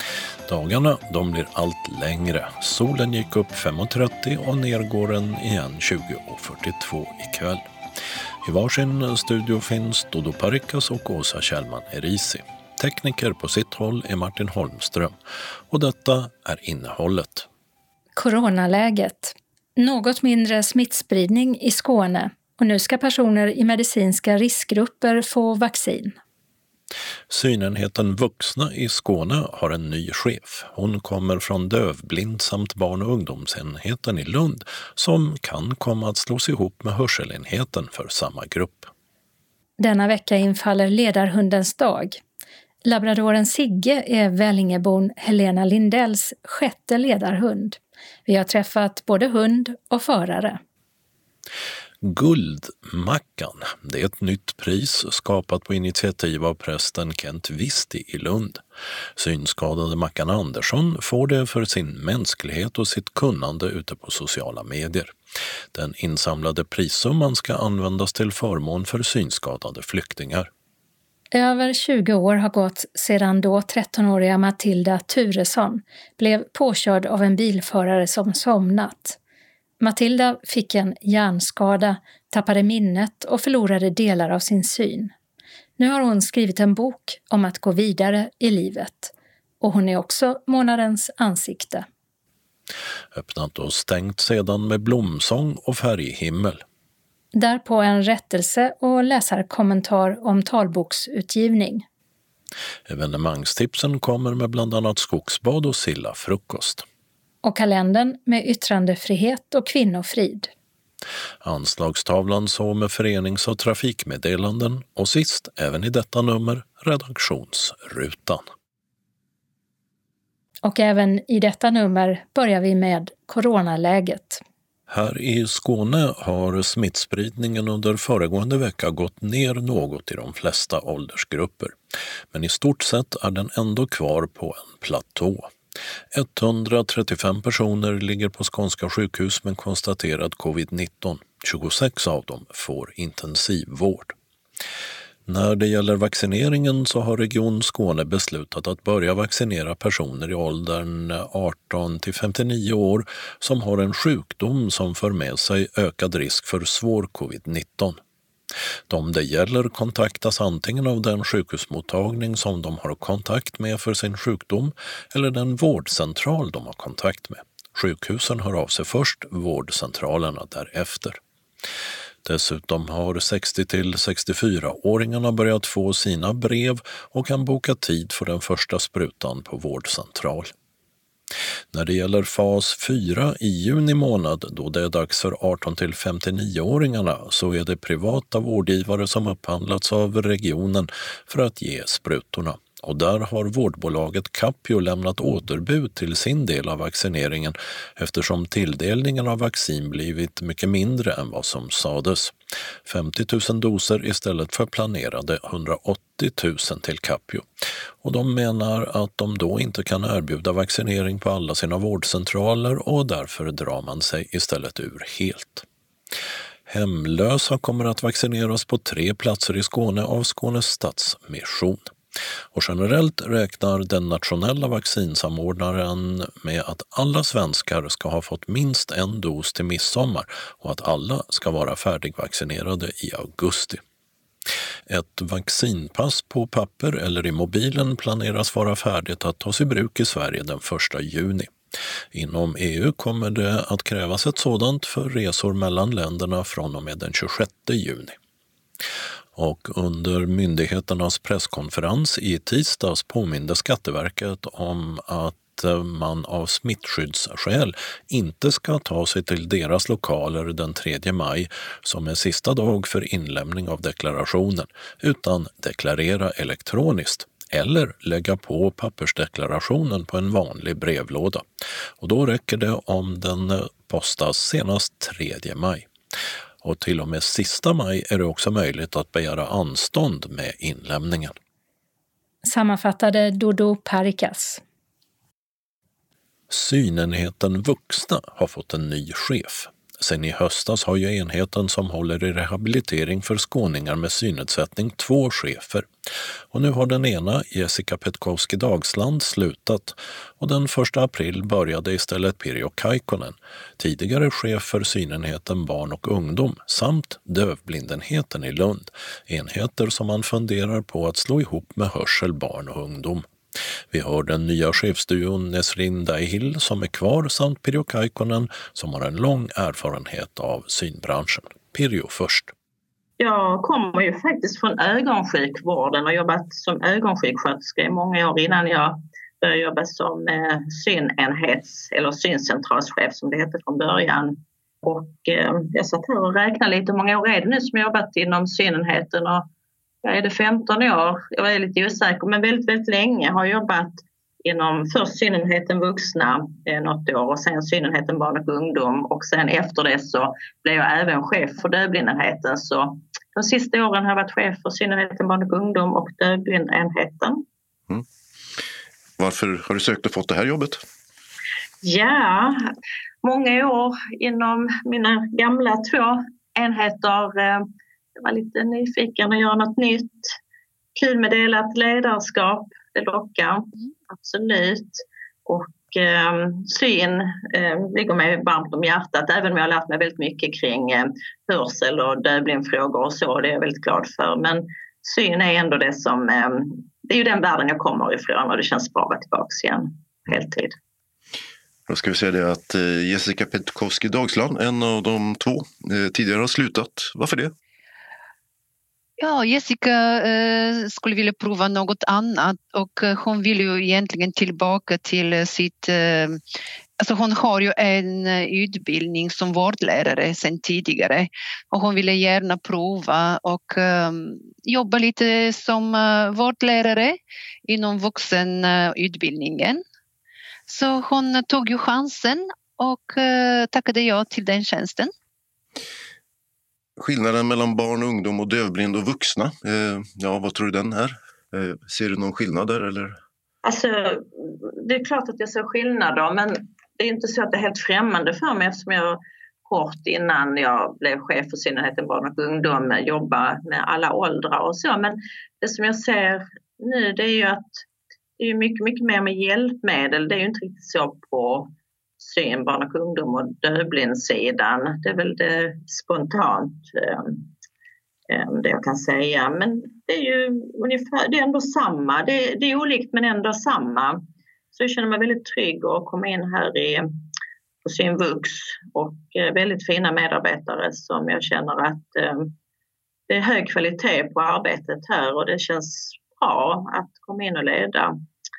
Dagarna de blir allt längre. Solen gick upp 5.30 och ner går den igen 20.42 ikväll. I varsin studio finns Dodo Parikas och Åsa Kjellman Erisi. Tekniker på sitt håll är Martin Holmström och detta är innehållet. Coronaläget. Något mindre smittspridning i Skåne och nu ska personer i medicinska riskgrupper få vaccin. Synenheten Vuxna i Skåne har en ny chef. Hon kommer från dövblind samt barn och ungdomsenheten i Lund som kan komma att slås ihop med hörselenheten för samma grupp. Denna vecka infaller ledarhundens dag. Labradoren Sigge är Vällingebon Helena Lindells sjätte ledarhund. Vi har träffat både hund och förare. Guldmackan, det är ett nytt pris skapat på initiativ av prästen Kent Visti i Lund. Synskadade Mackan Andersson får det för sin mänsklighet och sitt kunnande ute på sociala medier. Den insamlade prissumman ska användas till förmån för synskadade flyktingar. Över 20 år har gått sedan då 13-åriga Matilda Turesson blev påkörd av en bilförare som somnat. Matilda fick en hjärnskada, tappade minnet och förlorade delar av sin syn. Nu har hon skrivit en bok om att gå vidare i livet. Och hon är också månadens ansikte. Öppnat och stängt sedan med blomsång och färghimmel. Därpå en rättelse och läsarkommentar om talboksutgivning. Evenemangstipsen kommer med bland annat skogsbad och sillafrukost. Och kalendern med yttrandefrihet och kvinnofrid. Anslagstavlan så med förenings och trafikmeddelanden och sist, även i detta nummer, redaktionsrutan. Och även i detta nummer börjar vi med coronaläget. Här i Skåne har smittspridningen under föregående vecka gått ner något i de flesta åldersgrupper. Men i stort sett är den ändå kvar på en platå. 135 personer ligger på skånska sjukhus med konstaterad covid-19. 26 av dem får intensivvård. När det gäller vaccineringen så har Region Skåne beslutat att börja vaccinera personer i åldern 18 till 59 år som har en sjukdom som för med sig ökad risk för svår covid-19. De det gäller kontaktas antingen av den sjukhusmottagning som de har kontakt med för sin sjukdom eller den vårdcentral de har kontakt med. Sjukhusen hör av sig först, vårdcentralerna därefter. Dessutom har 60 till 64-åringarna börjat få sina brev och kan boka tid för den första sprutan på vårdcentral. När det gäller fas 4 i juni månad, då det är dags för 18 till 59-åringarna, så är det privata vårdgivare som upphandlats av regionen för att ge sprutorna och där har vårdbolaget Capio lämnat återbud till sin del av vaccineringen eftersom tilldelningen av vaccin blivit mycket mindre än vad som sades. 50 000 doser istället för planerade 180 000 till Capio. Och de menar att de då inte kan erbjuda vaccinering på alla sina vårdcentraler och därför drar man sig istället ur helt. Hemlösa kommer att vaccineras på tre platser i Skåne av Skånes Stadsmission. Och generellt räknar den nationella vaccinsamordnaren med att alla svenskar ska ha fått minst en dos till midsommar och att alla ska vara färdigvaccinerade i augusti. Ett vaccinpass på papper eller i mobilen planeras vara färdigt att tas i bruk i Sverige den 1 juni. Inom EU kommer det att krävas ett sådant för resor mellan länderna från och med den 26 juni. Och under myndigheternas presskonferens i tisdags påminde Skatteverket om att eh, man av smittskyddsskäl inte ska ta sig till deras lokaler den 3 maj som är sista dag för inlämning av deklarationen, utan deklarera elektroniskt eller lägga på pappersdeklarationen på en vanlig brevlåda. Och då räcker det om den eh, postas senast 3 maj och till och med sista maj är det också möjligt att begära anstånd med inlämningen. Sammanfattade Dodo Parikas. Synenheten Vuxna har fått en ny chef. Sen i höstas har ju enheten som håller i rehabilitering för skåningar med synnedsättning två chefer. Och nu har den ena, Jessica Petkowski Dagsland, slutat och den 1 april började istället Pirjo Kaikkonen, tidigare chef för synenheten barn och ungdom samt dövblindenheten i Lund, enheter som man funderar på att slå ihop med hörsel barn och ungdom. Vi hör den nya chefsduon Nesrin Daihill som är kvar samt Pirjo Kaikkonen som har en lång erfarenhet av synbranschen. Pirjo först. Jag kommer ju faktiskt från ögonsjukvården och har jobbat som ögonsjuksköterska i många år innan jag började jobba som eh, synenhets eller syncentralschef som det hette från början. Och eh, jag satt här och räknade lite hur många år är det nu som jag jobbat inom synenheten och jag är det 15 år, jag är lite osäker, men väldigt, väldigt länge har jobbat inom först synenheten vuxna eh, något år och sen synenheten barn och ungdom och sen efter det så blev jag även chef för dövblindenheten. Så de sista åren har jag varit chef för synenheten barn och ungdom och dövblindenheten. Mm. Varför har du sökt och fått det här jobbet? Ja, många år inom mina gamla två enheter eh, jag var lite nyfiken att göra något nytt. Kul med delat ledarskap, det lockar mm. absolut. Och eh, syn eh, ligger mig varmt om hjärtat även om jag har lärt mig väldigt mycket kring eh, hörsel och dövblindfrågor och så. Det är jag väldigt glad för. Men syn är ändå det som, eh, det är ju den världen jag kommer ifrån och det känns bra att vara tillbaka igen heltid. Då ska vi säga det att eh, Jessica Petkowski Dagsland, en av de två, eh, tidigare har slutat. Varför det? Ja, Jessica eh, skulle vilja prova något annat och eh, hon vill ju egentligen tillbaka till eh, sitt eh, Alltså hon har ju en eh, utbildning som vårdlärare sedan tidigare och hon ville gärna prova och um, jobba lite som uh, vårdlärare inom vuxenutbildningen. Så hon tog ju chansen och uh, tackade ja till den tjänsten skillnaden mellan barn, och ungdom och dövblind och vuxna. Eh, ja, vad tror du den är? Eh, ser du någon skillnad där? Eller? Alltså, det är klart att jag ser skillnader men det är inte så att det är helt främmande för mig eftersom jag kort innan jag blev chef för synnerheten barn och ungdom eh, jobba med alla åldrar och så. Men det som jag ser nu det är ju att det är mycket, mycket mer med hjälpmedel. Det är ju inte riktigt så på syn, barn och ungdom och dövblindsidan. Det är väl det spontant eh, eh, det jag kan säga. Men det är ju ungefär, det är ändå samma. Det, det är olikt men ändå samma. Så jag känner mig väldigt trygg att komma in här i, på Synvux och eh, väldigt fina medarbetare som jag känner att det är hög kvalitet på arbetet här och det känns bra att komma in och leda